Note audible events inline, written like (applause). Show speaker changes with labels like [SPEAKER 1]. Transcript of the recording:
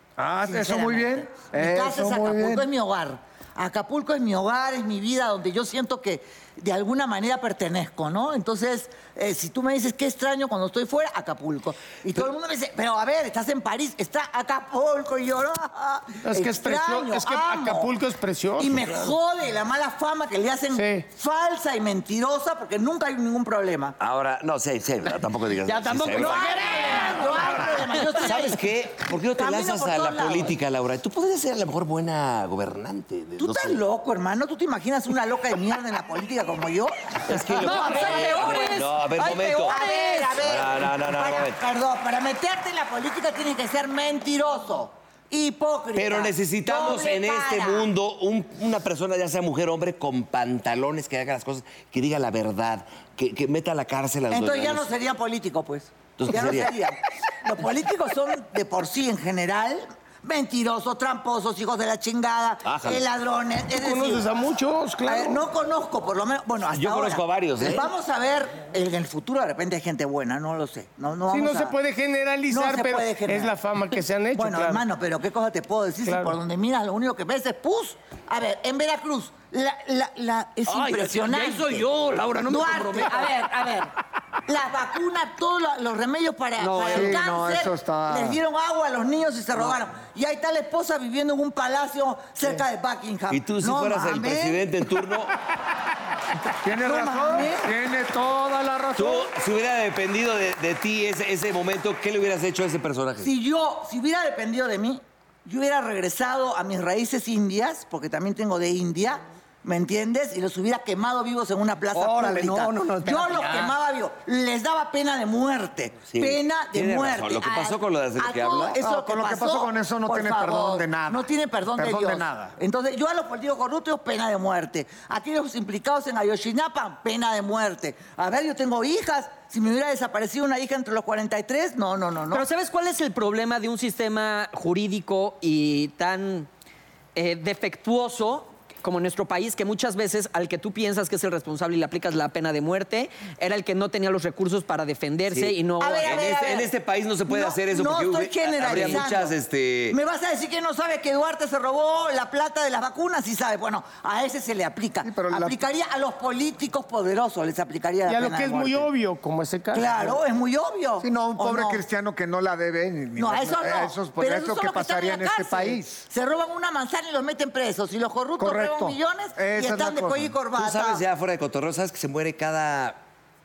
[SPEAKER 1] Ah, eso muy bien.
[SPEAKER 2] Mi casa
[SPEAKER 1] Eso
[SPEAKER 2] es
[SPEAKER 1] muy
[SPEAKER 2] Acapulco, es
[SPEAKER 1] bien.
[SPEAKER 2] mi hogar. Acapulco es mi hogar, es mi vida, donde yo siento que de alguna manera pertenezco, ¿no? Entonces, eh, si tú me dices qué extraño cuando estoy fuera, Acapulco. Y todo el mundo me dice, pero a ver, estás en París, está Acapulco. Y yo, "Ah,
[SPEAKER 3] Es que es
[SPEAKER 2] extraño,
[SPEAKER 3] precioso, es que
[SPEAKER 2] amo".
[SPEAKER 3] Acapulco es precioso.
[SPEAKER 2] Y me jode la mala fama que le hacen
[SPEAKER 3] Sí.
[SPEAKER 2] falsa y mentirosa porque nunca hay ningún problema.
[SPEAKER 4] Ahora, no, sí, sí, tampoco digas.
[SPEAKER 5] Ya,
[SPEAKER 4] sí,
[SPEAKER 5] tampoco,
[SPEAKER 4] sí,
[SPEAKER 5] no,
[SPEAKER 4] sí.
[SPEAKER 2] No hay
[SPEAKER 4] (laughs)
[SPEAKER 2] problema, yo estoy
[SPEAKER 4] ¿Sabes
[SPEAKER 2] ahí.
[SPEAKER 4] qué? ¿Por qué no te
[SPEAKER 2] Camino
[SPEAKER 4] lanzas
[SPEAKER 2] por
[SPEAKER 4] a
[SPEAKER 2] todos
[SPEAKER 4] la
[SPEAKER 2] lados.
[SPEAKER 4] política, Laura? Tú podrías ser a lo mejor buena gobernante. de-
[SPEAKER 2] Tú
[SPEAKER 4] no
[SPEAKER 2] estás
[SPEAKER 4] sé.
[SPEAKER 2] loco, hermano. ¿Tú te imaginas una loca de mierda en la política como yo? (laughs)
[SPEAKER 4] Es que lo-
[SPEAKER 5] No, pues hay peores.
[SPEAKER 4] No, a ver,
[SPEAKER 5] Hay
[SPEAKER 4] momento.
[SPEAKER 5] peores.
[SPEAKER 2] A ver, a ver.
[SPEAKER 4] No, no, no, no,
[SPEAKER 2] Para-
[SPEAKER 4] momento.
[SPEAKER 2] Perdón, para meterte en la política tienes que ser mentiroso, hipócrita.
[SPEAKER 4] Pero necesitamos
[SPEAKER 2] doble
[SPEAKER 4] en este
[SPEAKER 2] cara.
[SPEAKER 4] mundo un- una persona, ya sea mujer o hombre, con pantalones que haga las cosas, que diga la verdad, que, que meta a la cárcel a los
[SPEAKER 2] Entonces ya no
[SPEAKER 4] los-
[SPEAKER 2] sería político, pues.
[SPEAKER 4] Entonces,
[SPEAKER 2] ya
[SPEAKER 4] ¿qué sería?
[SPEAKER 2] no sería. Los políticos son de por sí en general mentirosos, tramposos, hijos de la chingada,
[SPEAKER 4] Ájale.
[SPEAKER 2] eh, ladrones. Es decir,
[SPEAKER 3] Conoces a muchos,
[SPEAKER 2] A ver,
[SPEAKER 3] claro.
[SPEAKER 2] no conozco, por lo menos. Bueno, hasta
[SPEAKER 4] Yo
[SPEAKER 2] ahora.
[SPEAKER 4] conozco a varios, ¿eh?
[SPEAKER 2] Vamos a ver, en el futuro de repente hay gente buena, no lo sé. No, no
[SPEAKER 3] Sí,
[SPEAKER 2] vamos
[SPEAKER 3] no se
[SPEAKER 2] a-
[SPEAKER 3] puede generalizar,
[SPEAKER 2] No se
[SPEAKER 3] pero
[SPEAKER 2] puede generar.
[SPEAKER 3] es la fama que se han hecho.
[SPEAKER 2] Bueno,
[SPEAKER 3] claro.
[SPEAKER 2] hermano, pero qué cosa te puedo decir
[SPEAKER 3] Claro.
[SPEAKER 2] si por donde miras lo único que ves es pus. A ver, en Veracruz, la, la- la- es
[SPEAKER 4] Ay,
[SPEAKER 2] impresionante.
[SPEAKER 4] ya soy yo, Laura, no me
[SPEAKER 2] Duarte,
[SPEAKER 4] comprometas.
[SPEAKER 2] A ver, a ver. Las vacunas, todos lo- los remedios para,
[SPEAKER 1] No,
[SPEAKER 2] para
[SPEAKER 1] sí,
[SPEAKER 2] el
[SPEAKER 1] no,
[SPEAKER 2] cáncer,
[SPEAKER 1] eso está-
[SPEAKER 2] les dieron agua a los niños y se robaron. Y ahí está la esposa viviendo en un palacio cerca de Buckingham.
[SPEAKER 4] Y tú, si
[SPEAKER 2] No
[SPEAKER 4] fueras el
[SPEAKER 2] mames.
[SPEAKER 4] presidente en
[SPEAKER 2] (laughs)
[SPEAKER 4] turno,
[SPEAKER 1] Tiene
[SPEAKER 2] No
[SPEAKER 1] razón.
[SPEAKER 2] mames.
[SPEAKER 1] Tiene toda la
[SPEAKER 4] tú,
[SPEAKER 1] razón.
[SPEAKER 4] si hubiera dependido de, de ti ese, ese momento, ¿qué le hubieras hecho a ese personaje?
[SPEAKER 2] Si yo, si hubiera dependido de mí, yo hubiera regresado a mis raíces indias, porque también tengo de India, ¿me entiendes? Y los hubiera quemado vivos en una plaza
[SPEAKER 1] Órale,
[SPEAKER 2] pública.
[SPEAKER 1] no, no, no,
[SPEAKER 2] yo
[SPEAKER 1] espérate,
[SPEAKER 2] los
[SPEAKER 1] ya.
[SPEAKER 2] quemaba vivos. Les daba pena de muerte.
[SPEAKER 4] Sí,
[SPEAKER 2] pena de
[SPEAKER 4] tiene razón.
[SPEAKER 2] muerte.
[SPEAKER 4] Lo que pasó con lo de- de
[SPEAKER 2] a
[SPEAKER 4] que
[SPEAKER 2] todo
[SPEAKER 4] habla.
[SPEAKER 2] eso
[SPEAKER 1] No, con lo que pasó con eso no
[SPEAKER 2] por
[SPEAKER 1] tiene perdón de nada.
[SPEAKER 2] No tiene perdón, de
[SPEAKER 1] Perdón de
[SPEAKER 2] Dios.
[SPEAKER 1] nada.
[SPEAKER 2] Entonces, yo a los políticos corruptos, pena de muerte. Aquí los implicados en Ayotzinapa, pena de muerte. A ver, yo tengo hijas. Si me hubiera desaparecido una hija entre los 43, no, no, no, no.
[SPEAKER 5] Pero ¿sabes cuál es el problema de un sistema jurídico y tan eh, defectuoso como nuestro país, que muchas veces al que tú piensas que es el responsable y le aplicas la pena de muerte, era el que no tenía los recursos para defenderse
[SPEAKER 4] Sí.
[SPEAKER 5] y no...
[SPEAKER 2] A ver, a
[SPEAKER 4] en,
[SPEAKER 2] ver, a
[SPEAKER 4] este,
[SPEAKER 2] ver.
[SPEAKER 4] en este país no se puede
[SPEAKER 2] No,
[SPEAKER 4] hacer eso
[SPEAKER 2] no
[SPEAKER 4] porque
[SPEAKER 2] estoy
[SPEAKER 4] hubi- habría
[SPEAKER 2] generalizando.
[SPEAKER 4] muchas. Este...
[SPEAKER 2] Me vas a decir que no sabe que Duarte se robó la plata de las vacunas y sabe. Bueno, a ese se le aplica.
[SPEAKER 1] Sí, pero la-
[SPEAKER 2] aplicaría a los políticos poderosos, les aplicaría la
[SPEAKER 3] Y a lo
[SPEAKER 2] pena
[SPEAKER 3] que
[SPEAKER 2] de
[SPEAKER 3] es muy
[SPEAKER 2] muerte.
[SPEAKER 3] obvio, como ese caso.
[SPEAKER 2] Claro, es muy obvio.
[SPEAKER 1] Si no, un
[SPEAKER 2] ¿O
[SPEAKER 1] pobre
[SPEAKER 2] no?
[SPEAKER 1] cristiano que no la debe. Ni, ni-
[SPEAKER 2] No, a eso no.
[SPEAKER 1] eh, Eso es, por
[SPEAKER 2] Pero
[SPEAKER 1] eso
[SPEAKER 2] esos son
[SPEAKER 1] que
[SPEAKER 2] los están
[SPEAKER 1] pasaría en
[SPEAKER 2] la
[SPEAKER 1] este
[SPEAKER 2] cárcel.
[SPEAKER 1] país.
[SPEAKER 2] Se roban una manzana y los meten presos. Y los corruptos
[SPEAKER 1] Correcto.
[SPEAKER 2] roban millones
[SPEAKER 1] Esa es
[SPEAKER 2] y
[SPEAKER 1] la
[SPEAKER 2] están de
[SPEAKER 1] cosa.
[SPEAKER 2] cuello y
[SPEAKER 1] Tú
[SPEAKER 2] corbata.
[SPEAKER 4] Tú sabes ya fuera de cotorreo, sabes que se muere cada,